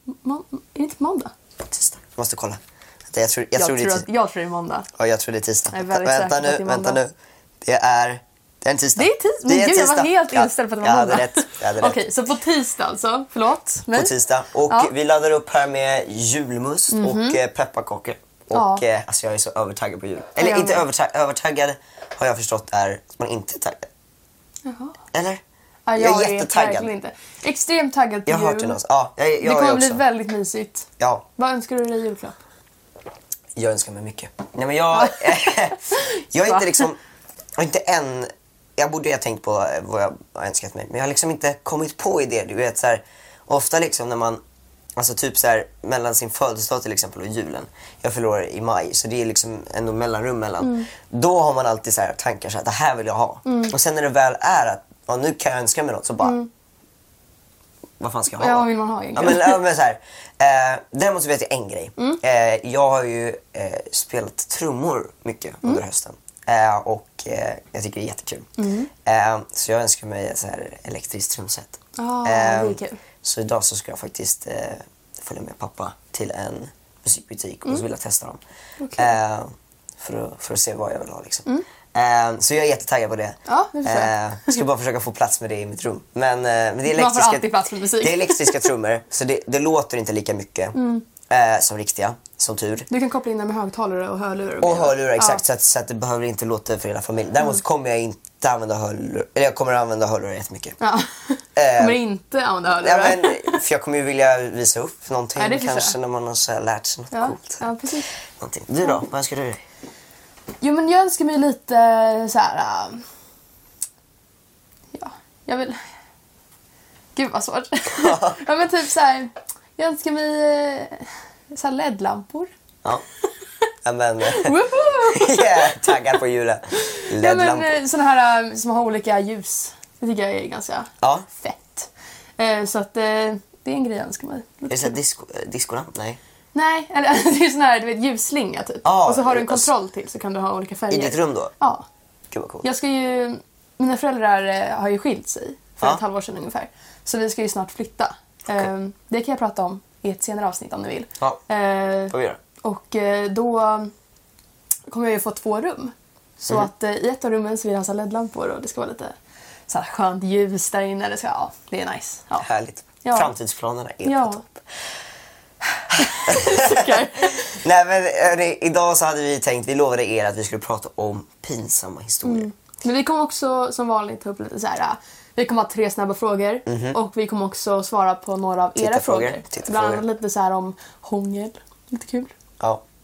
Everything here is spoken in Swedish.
Må- är det inte på måndag? På tisdag. Jag måste kolla. Vänta, jag, tror, jag, tror det är tror tis- att, jag tror det är måndag. ja, jag tror det är tisdag. Jag är väldigt vänta säker på att det nu, är vänta måndag. nu. Det är, det är en tisdag. Det är tisdag. Men Det är gud, jag var tisdag. helt Ja, inställd på att det jag var hade måndag. rätt. Jag hade rätt. Okej, så på tisdag alltså. Förlåt mig. På tisdag. Och Ja. Mhm. vi laddar upp här med julmust och eh, pepparkakor. Och Ja. eh, alltså jag är så övertaggad på jul. Eller Jag inte med. övertag- övertaggad har jag förstått är att man inte är taggad. Jaha. Eller? Ja, jag jag är jättetaggad. verkligen inte. Extremt taggad på Jag har jul. hört det någonstans. Ja, jag, jag, det är kommer också. bli väldigt mysigt. Ja, Vad önskar du dig i julklapp? jag önskar mig mycket. Nej men jag... jag är Va? inte liksom... Jag är inte än... Jag borde ju ha tänkt på eh, vad jag har önskat mig. Men jag har liksom inte kommit på idéer. Du vet så här, Ofta liksom när man... Alltså typ så här mellan sin födelsedag till exempel och julen. Jag förlorar i maj så det är liksom ändå mellanrum mellan. Mm. Då har man alltid så här tankar så här, det här vill jag ha. Och sen när det väl är att ja, nu kan jag önska mig något så bara Mm. vad fan ska jag ha? Ja, vad vill man ha ja, egentligen? Mm. men, ja, men så här. Eh, däremot så vet jag en grej. Eh, jag har ju eh, spelat trummor mycket under Mm. hösten. Eh, och eh, jag tycker det är jättekul. Mm. Eh, så jag önskar mig ett så här elektriskt trumset. Ehm, Ah, det är kul. Så idag så ska jag faktiskt eh, följa med pappa till en musikbutik Mm. och så vill jag testa dem. Eh, för, att, för att se vad jag vill ha liksom. Eh, så jag är jättetaggad på det. Mm. Ja, det förstår jag. Eh, jag ska bara försöka få plats med det i mitt rum. Men, eh, men det är Man får elektriska, alltid plats med musik. Det är elektriska trummor, så det, det låter inte lika mycket Mm. eh, som riktiga, som tur. Du kan koppla in den med högtalare och hörlurar. Och hörlurar, Ja. Mm. exakt. Så, att, så att det behöver inte låta för hela familjen. Däremot så kommer jag inte använda hörlurar, eller jag kommer att använda hörlurar jättemycket. Ja. Eh, Kommer inte använda Ja, hörlurar. men, för jag kommer ju vilja visa upp någonting Ja, det förstår jag. kanske när man har så här lärt sig något ja. coolt. ja, precis. Någonting. Du då, vad önskar du dig? Jo men jag önskar mig lite så här. äh, Ja, jag vill... Gud vad svårt. ja men typ så här. Jag önskar mig äh, så här LED-lampor. Ja. ja men, Woho! yeah, taggad på julen. ja men LED-lampor. äh, såna här äh, som har olika ljus. Det tycker jag är ganska Ja. fett. Äh, Så att äh, det är en grej jag önskar mig. Är det så här disco, eh, discolamp? Nej. Nej, eller det är sån här du vet, ljusslinga typ. Ja, och så har du en alltså- kontroll till så kan du ha olika färger. I ditt rum då? Ja. Gud vad coolt. Jag ska ju... Mina föräldrar eh, har ju skilt sig för Ja. ett halvår sedan ungefär. Så vi ska ju snart flytta. Eh, Det kan jag prata om i ett senare avsnitt om ni vill. Ja, Eh, får vi göra. Och eh, då kommer jag ju få två rum. Så Mhm. att eh, i ett av rummen så vill jag ha så här LED-lampor och det ska vara lite så här skönt ljus där inne. Det, ska, ja, det är nice. Ja. Härligt. Ja. Framtidsplanerna är på Ja. topp. Suckar. Nej men hörni, idag så hade vi tänkt, vi lovade er att vi skulle prata om pinsamma historier. Mm. Men vi kommer också som vanligt ta upp lite så här. eh, Vi kommer ha tre snabba frågor och vi kommer också svara på några av era Mhm. Tittarfrågor, frågor. tittarfrågor. Bland annat lite så här om hångel. Lite kul. Ja.